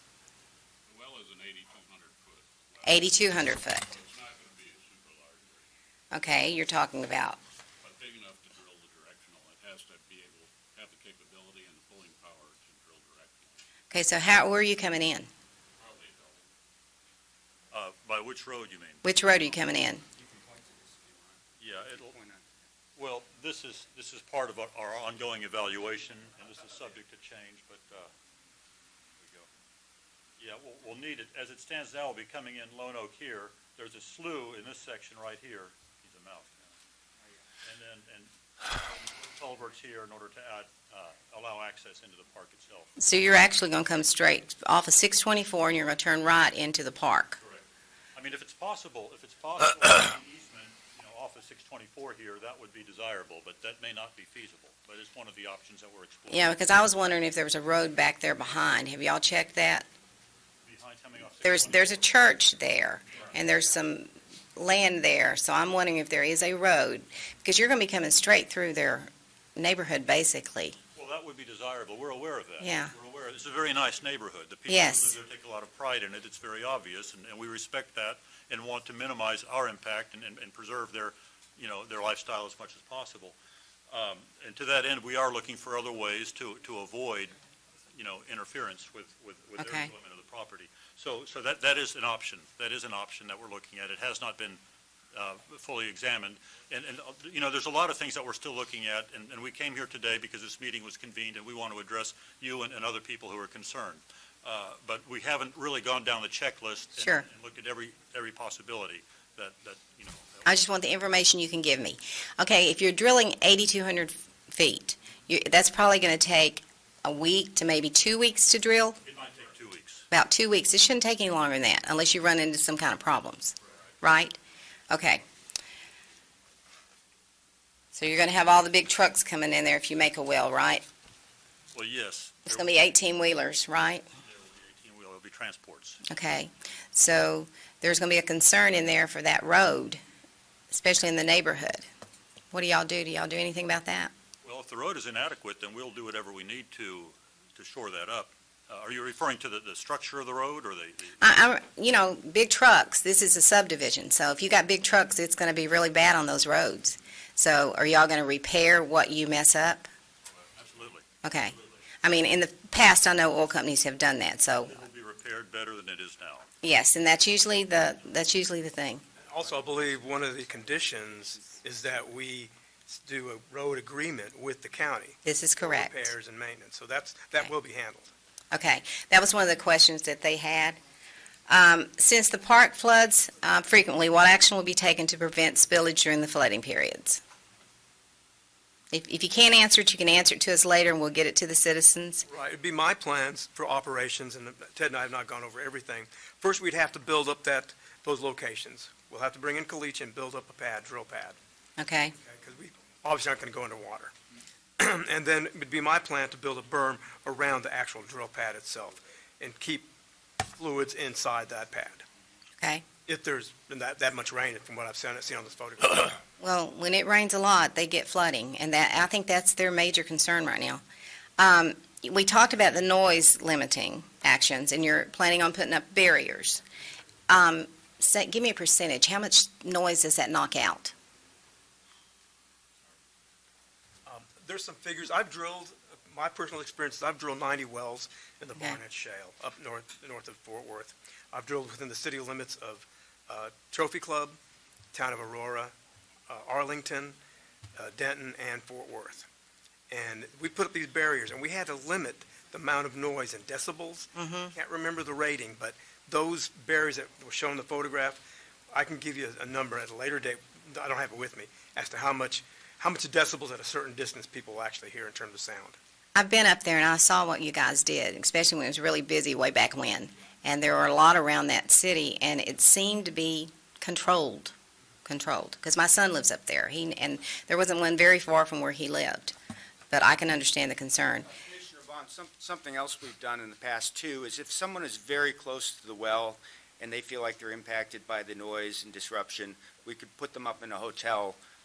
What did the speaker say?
Well, is an eighty-two hundred foot, Eighty-two hundred foot. so it's not gonna be a super large rig, Okay, you're talking about, but big enough to drill the directional. It has to be able, have the capability and the pulling power to drill directional, okay, so how, where are you coming in? probably a double. Uh, by which road you mean? Which road are you coming in? Yeah, it'll, well, this is, this is part of our, our ongoing evaluation, and this is subject to change, but, uh, here we go. Yeah, we'll, we'll need it, as it stands now, we'll be coming in Lone Oak here, there's a slew in this section right here, he's a mouth. And then, and culverts here in order to add, uh, allow access into the park itself. So you're actually gonna come straight off of six twenty-four and you're gonna turn right into the park? I mean, if it's possible, if it's possible, an easement, you know, off of six twenty-four here, that would be desirable, but that may not be feasible. But it's one of the options that we're exploring. Yeah, because I was wondering if there was a road back there behind. Have y'all checked that? Behind coming off There's, 624. there's a church there, and there's some land there, so I'm wondering if there is a road, because you're gonna be coming straight through their neighborhood, basically. Well, that would be desirable. We're aware of that. Yeah. We're aware. It's a very nice neighborhood. The people who Yes. live there take a lot of pride in it. It's very obvious, and, and we respect that and want to minimize our impact and, and- and preserve their, you know, their lifestyle as much as possible. Um, and to that end, we are looking for other ways to, to avoid, you know, interference with, with, with their Okay. employment of the property. So, so that, that is an option. That is an option that we're looking at. It has not been, uh, fully examined. And, and, uh, you know, there's a lot of things that we're still looking at, and, and we came here today because this meeting was convened, and we want to address you and, and other people who are concerned. Uh, But we haven't really gone down the checklist. and- Sure. And looked at every, every possibility that, that, you know. that- I just want the information you can give me. Okay, if you're drilling 8,200 feet, you- that's probably gonna take a week to maybe two weeks to drill, It might take two weeks. about two weeks. It shouldn't take any longer than that, unless you run into some kind of problems, right? Okay. So you're gonna have all the big trucks coming in there if you make a well, right? Well, yes. It's gonna be eighteen wheelers, right? Well, it'll be transports. Okay, so there's gonna be a concern in there for that road, especially in the neighborhood. What do y'all do? Do y'all do anything about that? Well, if the road is inadequate, then we'll do whatever we need to, to shore that up. Uh, Are you referring to the, the structure of the road or the? the- I, I, you know, big trucks, this is a subdivision, so if you got big trucks, it's gonna be really bad on those roads. So are y'all gonna repair what you mess up? Absolutely. Okay, I mean, in the past, I know oil companies have done that, so, It will be repaired better than it is now. yes, and that's usually the, that's usually the thing. Also, I believe one of the conditions is that we s- do a road agreement with the county. This is for correct. Repairs and maintenance, so that's, that Right. will be handled. Okay, that was one of the questions that they had. Um, Since the park floods uh, frequently, what action will be taken to prevent spillage during the flooding periods? If if you can't answer it, you can answer it to us later, and we'll get it to the citizens. Right, it'd be my plans for operations, and Ted and I have not gone over everything. First, we'd have to build up that, those locations. We'll have to bring in caliche and build up a pad, drill pad, Okay, because we obviously aren't going to go underwater. And then it'd be my plan to build a berm around the actual drill pad itself and keep fluids inside that pad. okay. If there's been that, that much rain, from what I've seen, seen on this photograph. Well, when it rains a lot, they get flooding, and that, I think that's their major concern right now. Um, We talked about the noise limiting actions, and you're planning on putting up barriers. Um, so Give me a percentage, how much noise does that knock out? Um, There's some figures, I've drilled, my personal experience, is I've drilled 90 wells in the Okay. Barnett Shale, up north, north of Fort Worth. I've drilled within the city limits of uh, Trophy Club, Town of Aurora, uh, Arlington, uh, Denton, and Fort Worth. And we put up these barriers, and we had to limit the amount of noise in decibels. Can't remember the rating, but those barriers that were shown in the photograph, I can give you a number at a later date, I don't have it with me, as to how much how much decibels at a certain distance people will actually hear in terms of sound. I've been up there and I saw what you guys did, especially when it was really busy way back when. And there were a lot around that city and it seemed to be controlled, controlled. Because my son lives up there. He, and there wasn't one very far from where he lived. But I can understand the concern. Commissioner Vaughn, some- something else we've done in the past too is if someone is very close to the well and they feel like they're impacted by the noise and disruption, we could put them up in a hotel